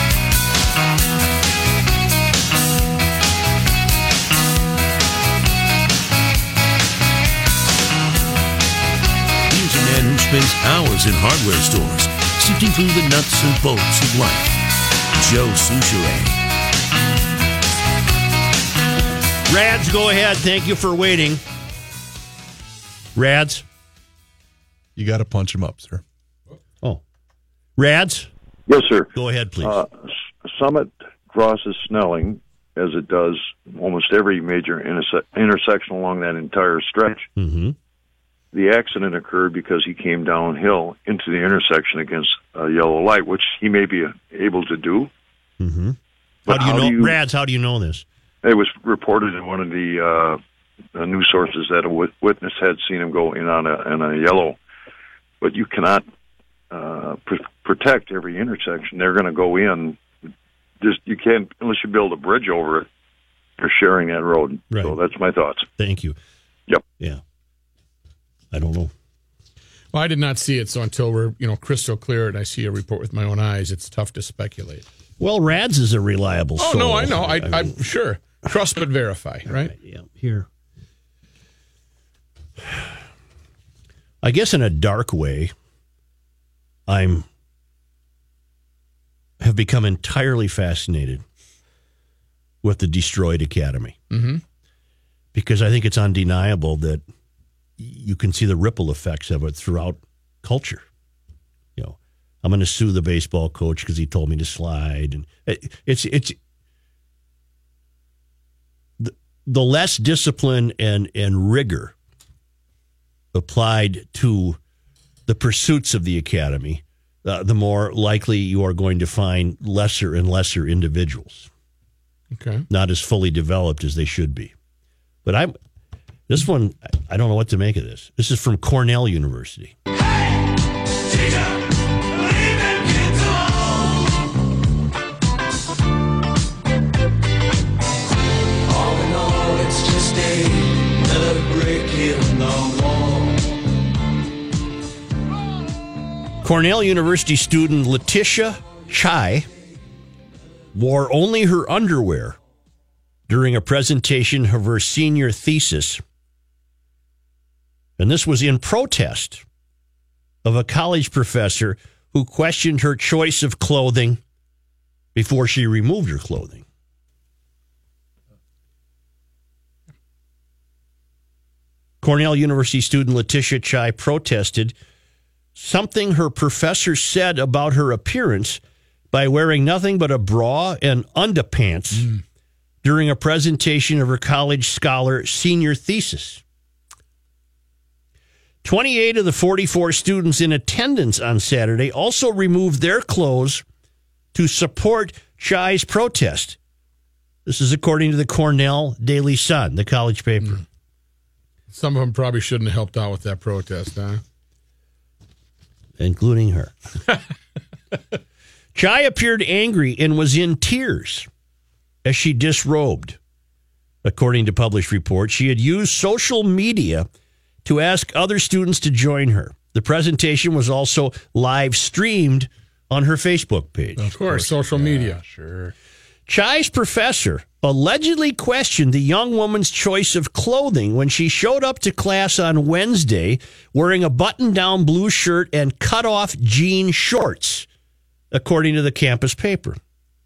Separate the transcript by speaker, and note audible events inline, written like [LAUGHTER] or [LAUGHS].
Speaker 1: He's a man who spends hours in hardware stores, sifting through the nuts and bolts of life. Joe Soucheray.
Speaker 2: Rads, go ahead. Thank you for waiting. Rads.
Speaker 3: You got to punch him up, sir.
Speaker 2: Oh. Rads,
Speaker 4: Yes, sir.
Speaker 2: go ahead, please.
Speaker 4: Uh, S- Summit crosses Snelling as it does almost every major interse- intersection along that entire stretch.
Speaker 2: mm-hmm.
Speaker 4: The accident occurred because he came downhill into the intersection against a yellow light, which he may be able to do.
Speaker 2: Mm-hmm. How
Speaker 4: But
Speaker 2: do you
Speaker 4: how
Speaker 2: know,
Speaker 4: do you-
Speaker 2: Rads? How do you know this?
Speaker 4: It was reported in one of the uh, uh, news sources that a witness had seen him go in on a, on a yellow. But you cannot uh, pr- protect every intersection. They're going to go in. Just you can't unless you build a bridge over it. You're sharing that road.
Speaker 2: Right.
Speaker 4: So that's my thoughts.
Speaker 2: Thank you.
Speaker 4: Yep.
Speaker 2: Yeah. I don't know.
Speaker 5: Well, I did not see it, so until we're you know crystal clear and I see a report with my own eyes, it's tough to speculate.
Speaker 2: Well, Rads is a reliable
Speaker 5: Oh
Speaker 2: soul.
Speaker 5: no, I know. I,
Speaker 2: mean-
Speaker 5: I'm sure. Trust but verify, right?
Speaker 2: Yeah, here. I guess in a dark way, I'm have become entirely fascinated with the destroyed academy.
Speaker 5: Mm-hmm.
Speaker 2: Because I think it's undeniable that you can see the ripple effects of it throughout culture. You know, I'm going to sue the baseball coach because he told me to slide, and it, it's it's the, the less discipline and and rigor applied to the pursuits of the academy, uh, the more likely you are going to find lesser and lesser individuals,
Speaker 5: Okay.
Speaker 2: not as fully developed as they should be. But I'm this one. I don't know what to make of this. This is from Cornell University.
Speaker 6: All
Speaker 2: Cornell University student Letitia Chai wore only her underwear during a presentation of her senior thesis. And this was in protest of a college professor who questioned her choice of clothing before she removed her clothing. Cornell University student Letitia Chai protested something her professor said about her appearance by wearing nothing but a bra and underpants mm. during a presentation of her college scholar senior thesis. 28 of the 44 students in attendance on Saturday also removed their clothes to support Chai's protest. This is according to the Cornell Daily Sun, the college paper. Mm.
Speaker 5: Some of them probably shouldn't have helped out with that protest, huh?
Speaker 2: Including her. [LAUGHS] Chai appeared angry and was in tears as she disrobed. According to published reports, she had used social media to ask other students to join her. The presentation was also live streamed on her Facebook page.
Speaker 5: Of course, social media.
Speaker 3: Sure.
Speaker 2: Chai's professor allegedly questioned the young woman's choice of clothing when she showed up to class on Wednesday wearing a button down blue shirt and cut off jean shorts, according to the campus paper.